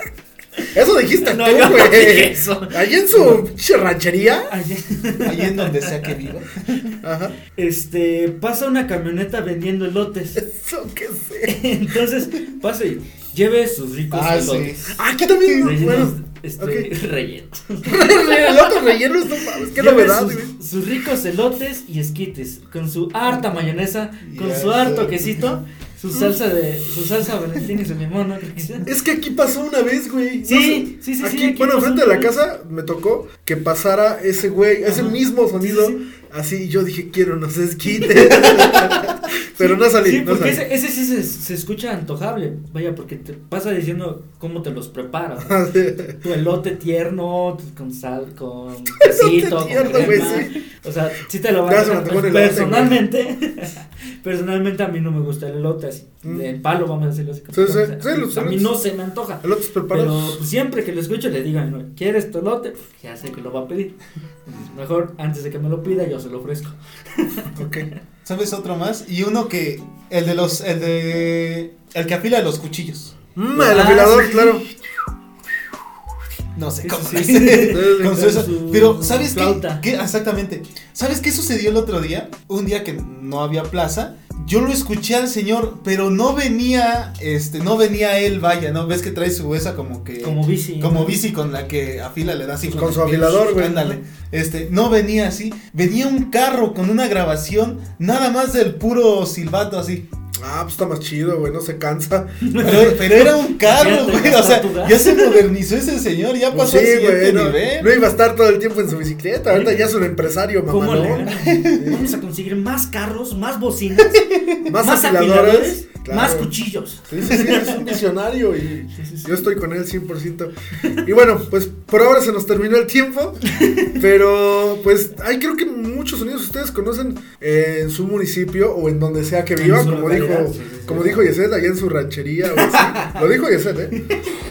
Eso dijiste No, tú, yo no güey. dije eso. Allí en su pinche ranchería. Allá- Ahí en donde sea que viva. Ajá. este, pasa una camioneta vendiendo elotes. Eso que sé. Entonces, pasa y lleve sus ricos Ah, sí. elotes. Aquí también. Rellenos, Bueno, este, ok. rellenos. el otro relleno es no mames. Qué Lleve novedad, sus, güey. sus ricos elotes y esquites, con su harta mayonesa, con Ya su harto sé. quesito, su salsa de, su salsa valentín y su limón, ¿no? Creo que sea. Es que aquí pasó una vez, güey. No Sí, sé. sí, sí, sí, Aquí, aquí bueno, pasó frente a una la vez. casa me tocó que pasara ese güey, ese Ajá. mismo sonido. Sí, sí, Así, y yo dije, quiero unos esquites. Pero no salí. Sí, no porque salí. ese, ese sí se, se escucha antojable, vaya, porque te pasa diciendo cómo te los preparas. ¿no? Tu elote tierno, tu- con sal, con quesito, con tierno, güey, crema. O sea, sí te lo van Ya a se me antojó el hacer. elote, Personalmente, personalmente a mí no me gusta el elote así, Mm. del palo, vamos a decirlo así. Sí, sí, O sea, sí, los a mí elotes. no se me antoja. El otro es Pero preparado. siempre que lo escucho le digan, "No, ¿quieres tu elote? Ya sé que lo va a pedir. Entonces, Mejor antes de que me lo pida, yo se lo ofrezco. Ok. ¿Sabes otro más? Y uno que. El de los. El de. El que afila los cuchillos. Mm, el Ah, afilador, sí. claro. No sé Eso cómo. sí. le dice. Entonces, Con su- su Pero, ¿sabes qué? flauta. qué? Exactamente. ¿Sabes qué sucedió el otro día? Un día que no había plaza. Yo lo escuché al señor, pero no venía. Este, no venía él, vaya, ¿no? Ves que trae su esa como que. Como bici. Como bici con la que afila le da así. Con su afilador, güey. Ándale. Este, no venía así. Venía un carro con una grabación nada más del puro silbato así. Ah, pues está más chido, güey, no se cansa. Pero, pero era un carro, Fíjate, güey. ya O está sea, tu gato. ya se modernizó ese señor, ya Pues pasó al sí, siguiente güey, no, nivel. no iba a estar todo el tiempo en su bicicleta, ahorita ya es un empresario, mamá, ¿Cómo le ganan? Vamos a conseguir más carros, más bocinas, Más, más, afiladores, afiladores, claro. más cuchillos. Sí, sí, sí, es un visionario y Sí, sí, sí. yo estoy con él 100%. Y bueno, pues por ahora se nos terminó el tiempo, pero pues hay creo que muchos sonidos ustedes conocen eh, en su municipio o en donde sea que En viva, su como dijo, localidad, sí, sí, sí. como dijo Yeset, allá en su ranchería o así. Lo dijo Yeset, ¿eh?